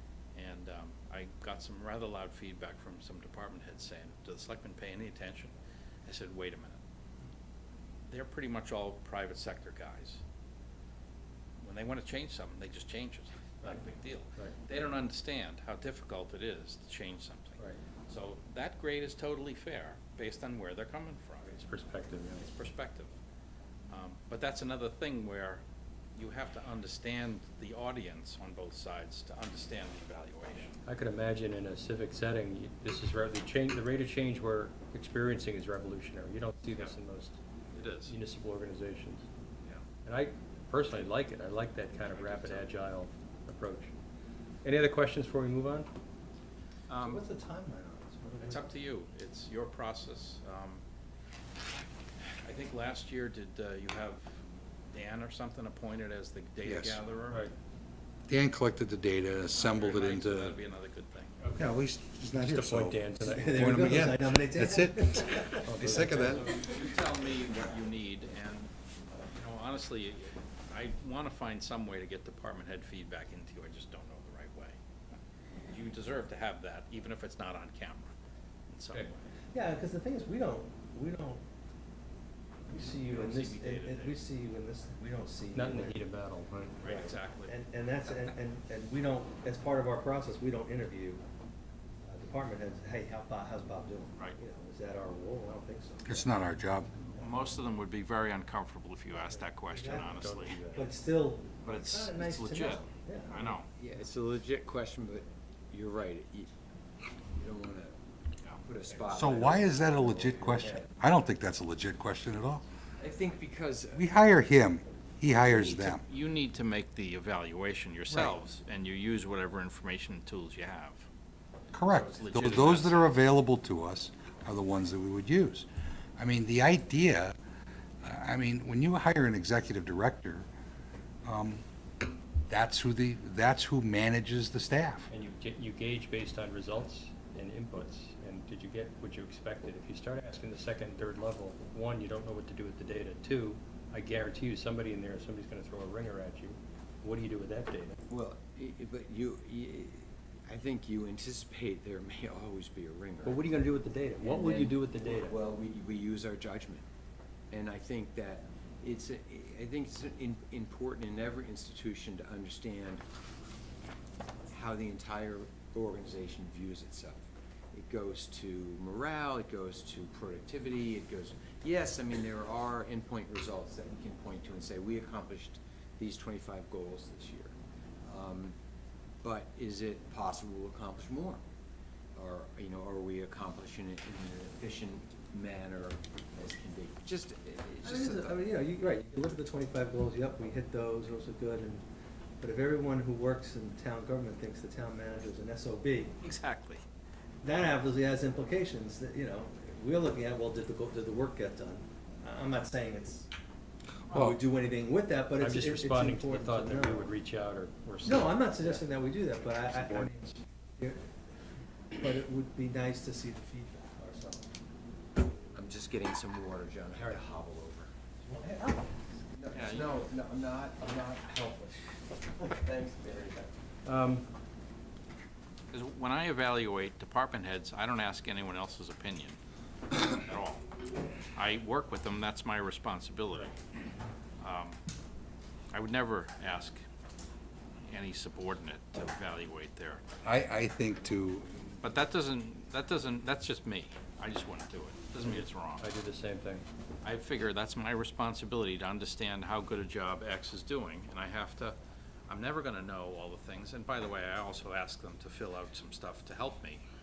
And um, I got some rather loud feedback from some department heads saying, do the selectmen pay any attention? I said, wait a minute. They're pretty much all private sector guys. When they want to change something, they just change it, not a big deal. Right. They don't understand how difficult it is to change something. Right. So that grade is totally fair, based on where they're coming from. It's perspective, yeah. It's perspective. Um, But that's another thing where you have to understand the audience on both sides to understand the evaluation. I could imagine in a civic setting, you- this is, re- the change, the rate of change we're experiencing is revolutionary. You don't see this in most It is. municipal organizations. Yeah. And I personally like it. I like that kind of rapid, agile approach. Any other questions before we move on? So Um, what's the timeline on this? What are we- It's up to you. It's your process. Um, I think last year, did uh, you have Dan or something appointed as the data Yes. gatherer? Right. Dan collected the data, assembled it Very nice. into. That'd be another good thing. Yeah, at least he's not Just here, so. appoint Dan tonight. Appoint There we him go. again. I nominate Dan. That's it. I'll do He's sick of that. So You tell me what you need, and, you know, honestly, I wanna find some way to get department head feedback into you, I just don't know the right way. You deserve to have that, even if it's not on camera, in some way. Okay. Yeah, because the thing is, we don't, we don't, we see We you don't in this, see me in- day to in- day. we see you in this, we don't see. you Not in the there. heat of battle, right? Right, exactly. And, and that's, and, and, and we don't, as part of our process, we don't interview uh, department heads, hey, how Bob, how's Bob doing? Right. You know, is that our role? I don't think so. It's not our job. Most of them would be very uncomfortable if you asked that question, Exactly. honestly. Don't do that. But it's still. But it's, kinda nice it's to know. legit, Yeah. I know, Yeah, it's a legit question, but you're right. You you don't want to yeah. put a spot. So why is that a legit question? I don't think that's a legit question at all. I think because, We hire him, he hires You need to- them. You need to make the evaluation yourselves, and you use whatever information and tools you have. Correct. So it's Tho- legitimate. Those that are available to us are the ones that we would use. I mean, the idea, I mean, when you hire an executive director, um, that's who the, that's who manages the staff. And you, ga- you gauge based on results and inputs, and did you get what you expected? If you start asking the second, third level, one, you don't know what to do with the data. Two, I guarantee you, somebody in there, somebody's gonna throw a ringer at you. What do you do with that data? well, i- i- but you, you- I think you anticipate there may always be a ringer. But what are you gonna do with the data? What And will you then- do with the data? Well, we, we use our judgment. And I think that it's, a- I think it's in- important in every institution to understand how the entire organization views itself. It goes to morale, it goes to productivity, it goes, yes, I mean, there are endpoint results that we can point to and say, we accomplished these twenty-five goals this year. Um, But is it possible to accomplish more? Or, you know, are we accomplishing it in an efficient manner as can be? Just, it- it's I mean, just. it's a a- I mean, you know, you, right, you look at the twenty-five goals, yep, we hit those, those are good, and, but if everyone who works in town government thinks the town manager is an SOB, Exactly. that obviously has implications, that, you know, we're looking at, well, did the, go- did the work get done? I- I'm not saying it's, Well- we do anything with that, but I'm it's, it- just it's responding to the important thought to that we know. would reach out or, or. No, see. I'm not suggesting that we do that, but I, I, I mean, Subordinates. it- but it would be nice to see the feedback ourselves. I'm just getting some water, John. I have to hobble over. Oh. No, Yeah, you- no, no, I'm not, I'm not helpless. Thanks, Barry. Um, Because when I evaluate department heads, I don't ask anyone else's opinion at all. I work with them, that's my responsibility. Um, I would never ask any subordinate to evaluate their, I, I think to, but that doesn't, that doesn't, that's just me. I just wouldn't do it. Doesn't mean it's wrong. I do the same thing. I figure that's my responsibility to understand how good a job X is doing, and I have to, I'm never gonna know all the things, and by the way, I also ask them to fill out some stuff to help me.